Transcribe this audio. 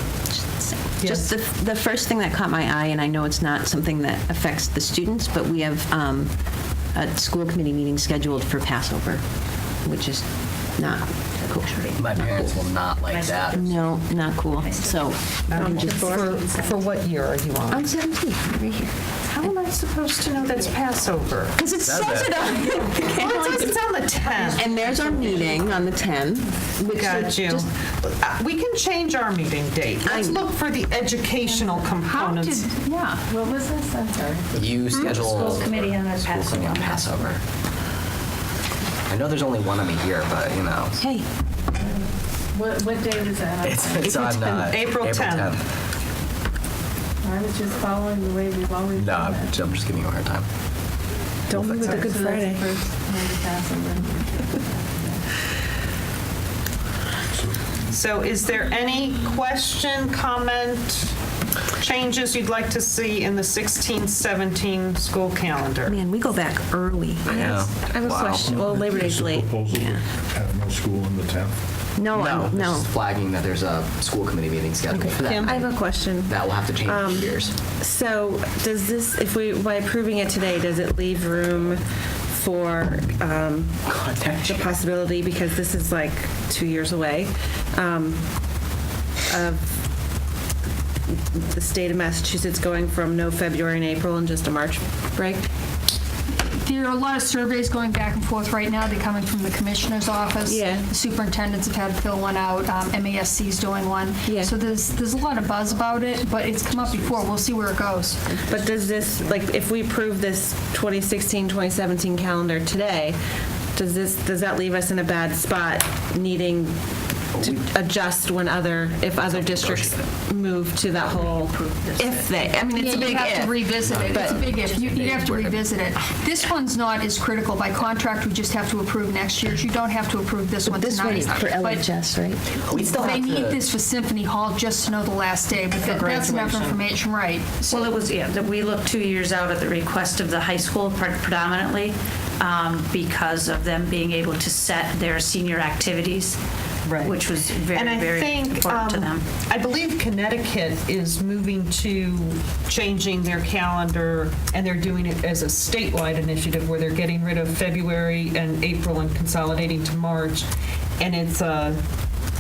Just the, the first thing that caught my eye, and I know it's not something that affects the students, but we have um, a school committee meeting scheduled for Passover, which is not cool. My parents will not like that. No, not cool. So I'm just, Um, For for what year are you on? I'm 17, right here. How am I supposed to know that's Passover? Because it says it on the Well, it calendar. says on the 10th. And there's our meeting on the 10th. which Got is you. just- Uh, We can change our meeting date. Let's look for the educational How did, components. yeah. What was this? I'm sorry. You schedule. School committee on the School committee on Passover. I know there's only one of them a year, but you know. Hey, What, what day was that? It's, it's April on uh, 10th. April 10th. I was just following the way we've always No, I'm just, I'm just giving you a hard time. don't move with the Good Friday. So is there any question, comment, changes you'd like to see in the 16-17 school calendar? man, we go back early. Yeah. I have a Wow. question. Well, Labor Day's late. Proposal to have no school on the 10th. Oh, No, No, I'm- no. Just flagging that there's a school committee meeting scheduled for that. I have a question. That will have to change years. So does this, if we, by approving it today, does it leave room for um, the possibility, because this is like two years away, um, of the state of Massachusetts going from no February and April and just a March break? There are a lot of surveys going back and forth right now. They're coming from the commissioner's office. Yeah. The superintendents have had to fill one out. Um, MASC's doing one. Yeah. So there's, there's a lot of buzz about it, but it's come up before. We'll see where it goes. But does this, like, if we approve this 2016, 2017 calendar today, does this, does that leave us in a bad spot needing to adjust when other, if other districts move to that whole, if they, I mean, it's a Yeah, big you have to if. revisit it. It's a big if. You- You'd have to revisit it. This one's not as critical. By contract, we just have to approve next year's. You don't have to approve this one This one tonight. is for But LHS, right? We still They have need to- this for Symphony Hall just to know the last day, but that- that's enough graduation. information, right. Well, it was, yeah, that we looked two years out at the request of the high school pre- predominantly um, because of them being able to set their senior activities, Right. which was And very, I very think, important to um, them. I believe Connecticut is moving to changing their calendar, and they're doing it as a statewide initiative where they're getting rid of February and April and consolidating to March. And it's a